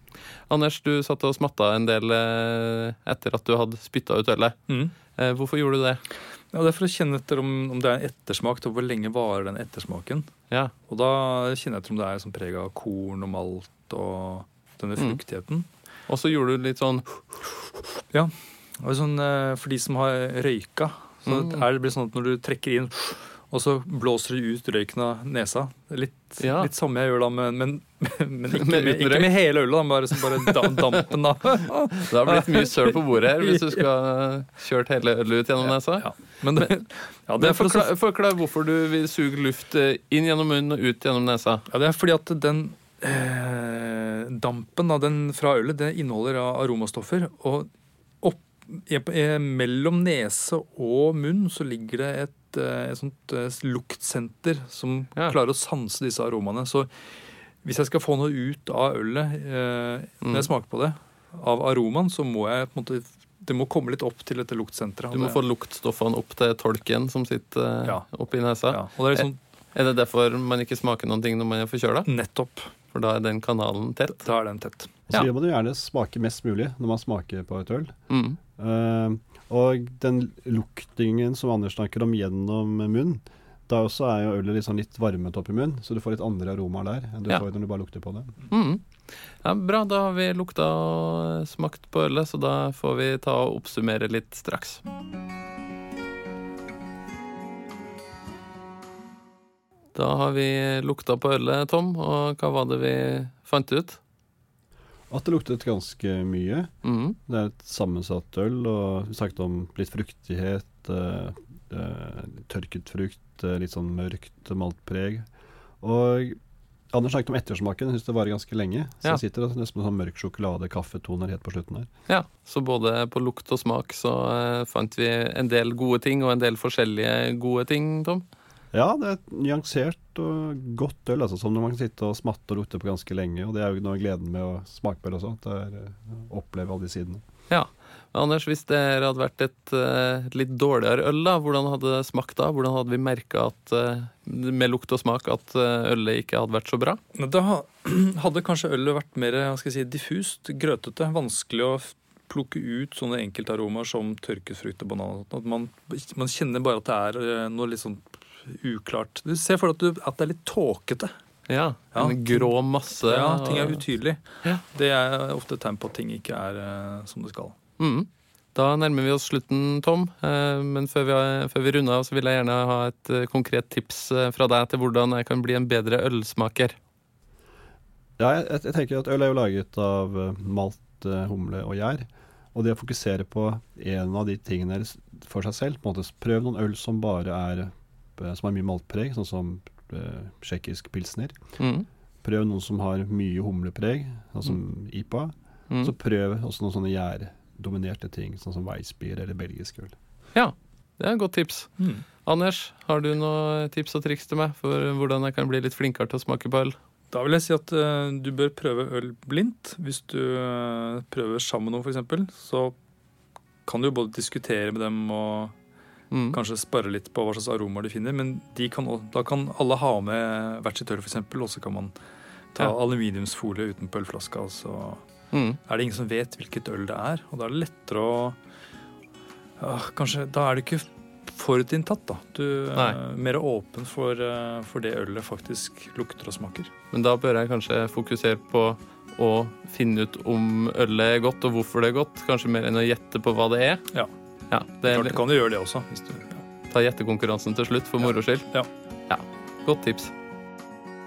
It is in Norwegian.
Anders, du satt og smatta en del eh, etter at du hadde spytta ut ølet. Mm. Eh, Hvorfor gjorde du det? Ja, Det er for å kjenne etter om, om det er en ettersmak, og hvor lenge varer den ettersmaken. Ja. Og da kjenner jeg etter om det er sånn preg av korn og malt og denne Mm. fruktigheten. Og så gjorde du litt sånn Og sånn, eh, for de som har røyka, så Mm. er det blir sånn at når du trekker inn, og så blåser du ut røyken av nesa. Litt, Ja. litt samme jeg gjør da, men, men, men ikke, med, ikke med hele ølet, da, bare, bare da, dampen, da. Det har blitt mye søl på bordet her hvis du skal kjørt hele ølet ut gjennom nesa. Ja, men det, ja, Men for forklar, forklar hvorfor du vil suge luft eh, inn gjennom munnen og ut gjennom nesa. ja, det er fordi at den eh, dampen av den fra ølet det inneholder aromastoffer. Og opp, mellom nese og munn så ligger det et, eh, et sånt eh, luktsenter som Ja. klarer å sanse disse aromaene. Så hvis jeg skal få noe ut av ølet eh, Mm. når jeg smaker på det, av aromaen, så må jeg på en måte det må komme litt opp til dette luktsenteret. Du må få luktstoffene opp til tolken som sitter eh, Ja. oppi nesa. ja, og det er liksom Er det derfor man ikke smaker noen ting når man er forkjøla? nettopp. For da er den kanalen tett? Da er den tett. så Ja. vil man jo gjerne smake mest mulig når man smaker på et øl. Mm. Uh, og den luktingen som Anders snakker om gjennom munnen, da også er jo ølet liksom litt varmet opp i munnen, så du får litt andre aromaer der enn du Ja. får når du bare lukter på det. Mm. Ja, bra, da har vi lukta og smakt på ølet, så da får vi ta og oppsummere litt straks. Da har vi lukta på ølet, Tom, og hva var det vi fant ut? At det luktet ganske mye. Mm. Det er et sammensatt øl, og vi snakket om litt fruktighet, eh, eh, tørket frukt, eh, litt sånn mørkt maltpreg. Og Anders snakket om ettersmaken, jeg syns det varer ganske lenge. Så Ja. jeg sitter det nesten med sånn mørk sjokolade, kaffetoner helt på slutten her. Ja, så både på lukt og smak så eh, fant vi en del gode ting, og en del forskjellige gode ting, Tom. Ja, det er et nyansert og godt øl, altså, som man kan sitte og smatte og rote på ganske lenge. Og det er jo noe av gleden med å smake på det også, at det er eh, å oppleve alle de sidene. Ja. Anders, hvis det hadde vært et, eh, et litt dårligere øl, da, hvordan hadde det smakt da? Hvordan hadde vi merka uh, med lukt og smak at eh, ølet ikke hadde vært så bra? Da hadde kanskje ølet vært mer skal jeg si, diffust, grøtete. Vanskelig å plukke ut sånne enkeltaromaer som tørket frukt og banan. At man, man kjenner bare at det er eh, noe litt sånn uklart. Du ser for deg at, du- at det er litt tåkete. Ja, Ja, En grå masse. Ja, ting er utydelig. Ja. Det er ofte et tegn på at ting ikke er uh, som det skal. Mm. Da nærmer vi oss slutten, Tom. Uh, men før vi, før vi runder av, så vil jeg gjerne ha et uh, konkret tips fra deg til hvordan jeg kan bli en bedre ølsmaker. Ja, jeg, jeg tenker at øl er jo laget av malt, humle og gjær. Og det å fokusere på en av de tingene for seg selv på en måte Prøv noen øl som bare er som har mye maltpreg, sånn som uh, tsjekkisk pilsner. Mm. Prøv noen som har mye humlepreg, sånn som mm. IPA. Mm. Så prøv også noen sånne gjærdominerte ting, sånn som Weissbier eller belgisk øl. Ja, det er et godt tips. Mm. Anders, har du noen tips og triks til meg for hvordan jeg kan bli litt flinkere til å smake på øl? Da vil jeg si at uh, du bør prøve øl blindt. Hvis du uh, prøver sammen med noen, f.eks., så kan du både diskutere med dem og mm. kanskje spørre litt på hva slags aromaer de finner. Men de kan, da kan alle ha med hvert sitt øl, f.eks., og så kan man ta ja. aluminiumsfolie utenpå ølflaska. Så mm. er det ingen som vet hvilket øl det er. Og da er det lettere å ja, Kanskje Da er det ikke forutinntatt, da. Du er mer åpen for, eh, for, det ølet faktisk lukter og smaker. Men da bør jeg kanskje fokusere på å finne ut om ølet er godt, og hvorfor det er godt, kanskje mer enn å gjette på hva det er. Ja. Ja det er, Klart kan du gjøre det også. Hvis du, ja. Ta gjettekonkurransen til slutt, for moro skyld. Ja. ja. Godt tips.